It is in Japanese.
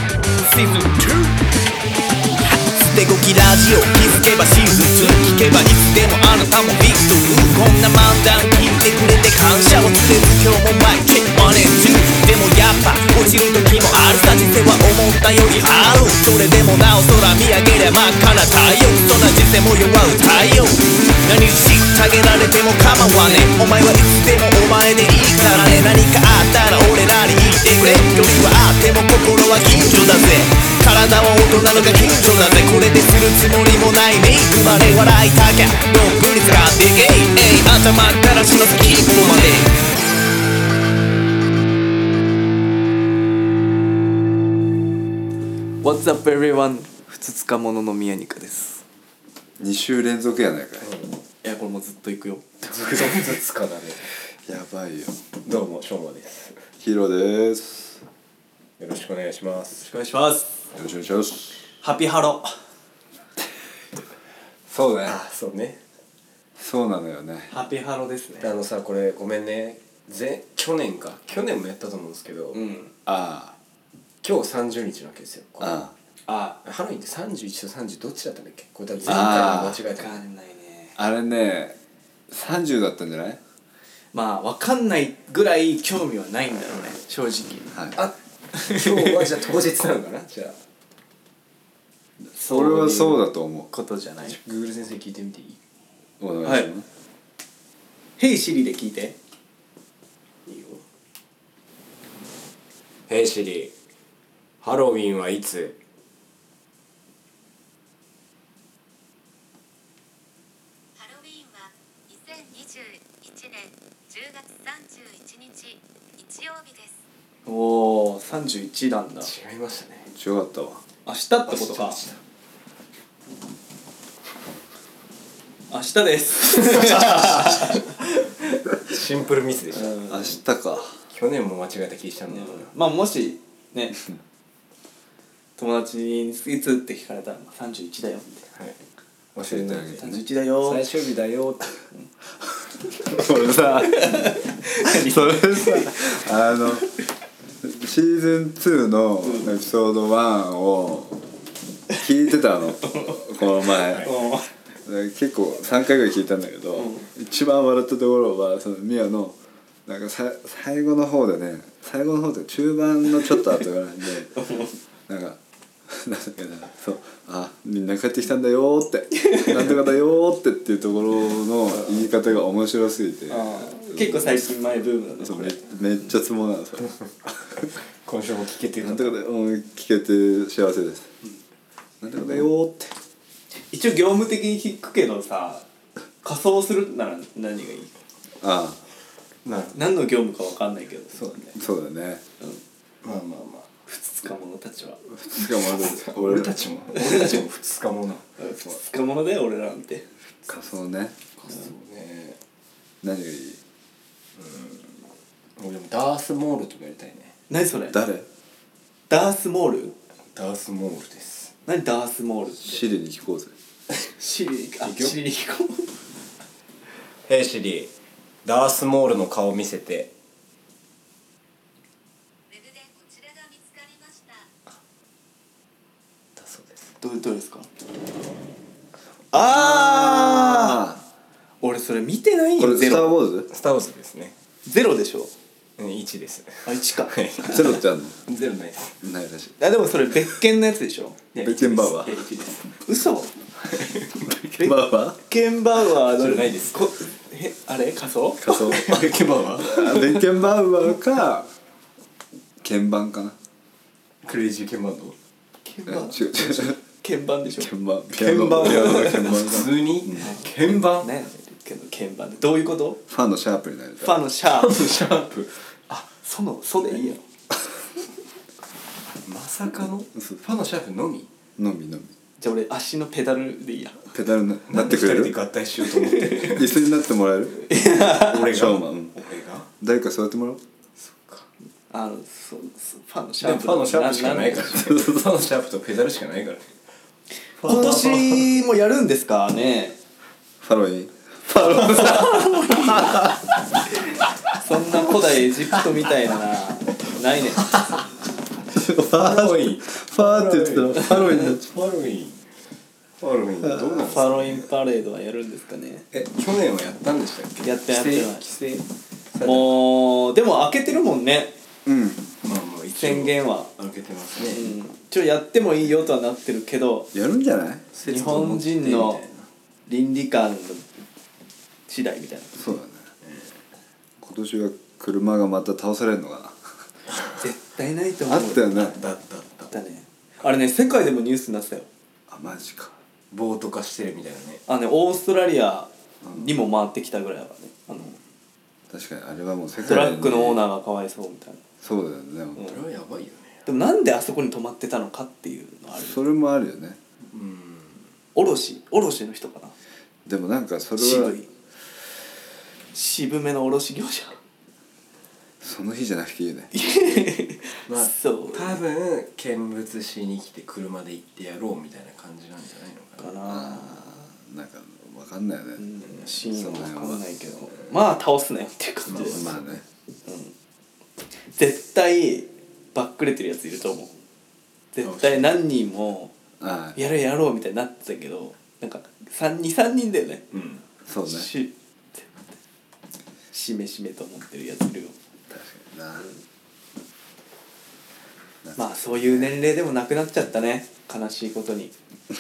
ゴキラジオ気づけばシーズン2聞けばいつでもあなたもビッグこんな漫談聞いてくれて感謝を伝える今日もマイケルマネージでもやっぱ落ちる時もあるさ人生は思ったよりあるそれでもなお空見上げりゃ真っ赤な太陽そんな人生も弱う太陽何し下げられても構わねえお前はいつでもお前でいいからね何かあったら俺らに言ってくれ距離はあっても心は近所だぜ体は大人のが近所だぜこれでするつもりもないメイクまで笑いたきゃどんぶり使ってけいえい頭から血の先っぽまで「What's up everyone」ふつつかものの宮にかです2週連続やないかい、いやこれもうずっといくよずっとずつかだねやばいよどうもしょうまですヒロですよろしくお願いします お願いしますよろしくお願いしますハピハロそうねあそうねそうなのよねハピハロですねあのさこれごめんね前去年か去年もやったと思うんですけど、うんあ今日30日なわけですよこあれああハロウィンって31と30どっちだったんだっけこれ多分前あ回間違えわたかんないねああれね30だったんじゃないまあわかんないぐらい興味はないんだろうね正直はいあ今日はじゃあ当日なのかなじゃあそ俺はそういうだと思ことじゃないグーグル先生聞いてみていいうお願いします、 「ヘイシリ」で聞いていいよヘイシリハロウィンはいつハロウィーンは2021年10月31日日曜日です。おお31なんだ違いましたね違かったわ明日ってことか明日ですシンプルミスでした、うん明日か去年も間違えた気したんだよな、まあもし ね友達に「いつ?」って聞かれたら「まあ31だよ」みたいはい教えてあげてな「ね31だよ」最終日だよってそれさ それさあのシーズン2のエピソード1を聞いてた のこの前、うん結構3回ぐらい聞いたんだけど、一番笑ったところはそのミヤのなんかさ最後の方でね最後の方で中盤のちょっと後ぐらいでなんか。なんだっけなそうあみんな帰ってきたんだよーってなんとかだよーってっていうところの言い方が面白すぎて結構最近前ブームだねそうこめれめっちゃツボなのそれ 今週も聞けてるなんとかだようん聞けて幸せです、なんとかだよーって一応業務的に引くけどさ仮装するなら何がいいあなる何の業務か分かんないけどそうだねあそうだねまあまあまあ二日者たちはしかも俺俺たちも俺たちも二日もな二日者だよ俺らなんて仮装ねそうね何がいい俺もダースモールとかやりたいね何それ誰ダースモールダースモールです何ダースモールってシリに聞こうぜシリあいくよシリ行こうヘイシリダースモールの顔見せてウェブでこちらが見つかりました。だそうですどうどうですかあああ俺それ見てないこよれ「ゼスター・ロウォーズスターウォーズですねゼロでしょうん一ですあ一か」ゼロってあんゼロないですのないらしいあでもそれ別件のやつでしょいやベッケンバウアー一ですいや一です 嘘まあまあベッケンバウアーのじゃないですこえあれ仮装仮 装ベッケンバウアーあで鍵盤はか鍵盤かなクレイジーケンバンド鍵うん盤違う違う違う鍵盤でしょ鍵盤鍵盤ピアノの鍵盤普フ通に鍵盤何やねんけど鍵盤でどういうことァンのシャープになるファンのシャープシャープそのそでいいやろまさかのファンのシャープのみのみのみじゃあ俺足のペダルでいいやペダルななってくれなんるで二人で合体しようと思ってる椅子になってもらえる俺ショーマンがうん俺が誰か座ってもらおうあのそうそうファンのシでャーもプファンのシャープしかないからねファンのシャープとペダルしかないからね今年もやるんですかねハロウィンそんな古代エジプトみたいななないねファロインーファーって言ってたらファロインになっちゃファロインファロインどうなんですファかロインパレードはやるんですかねえ去年はやったんでしたっけやってないやってない規制規制もうでも開けてるもんねううんまあもう一応宣言は開けてますうねん一応やってもいいよとはなってるけどやるんじゃない日本人の倫理観次第みたいなそうだね今年は車がまた倒されるのか絶対ないとな思 あうったよねだっただっただねあれね世界でもニュースになってたよあマジか暴徒化してるみたいなねあのねオーストラリアにも回ってきたぐらいだからねあの確かにあれはもう世界トラックのオーーナーがかわいそうみたいなそうだよね、本当それはやばいよねでもなんであそこに泊まってたのかっていうのあるそれもあるよね卸卸の人かなでもなんかそれは渋い渋めの卸業者その日じゃなくていいよねまあそう多分見物しに来て車で行ってやろうみたいな感じなんじゃないのかなかななんかわかんないよね、シーンは分かんないけどまあ倒すなよっていう感じですまあね絶対バックれてるやついると思う絶対何人もああやろうやろうみたいになってたけどなんか23人だよねうんそうねししめしめと思ってるやついるよ確かになまあそういう年齢でもなくなっちゃったね悲しいことに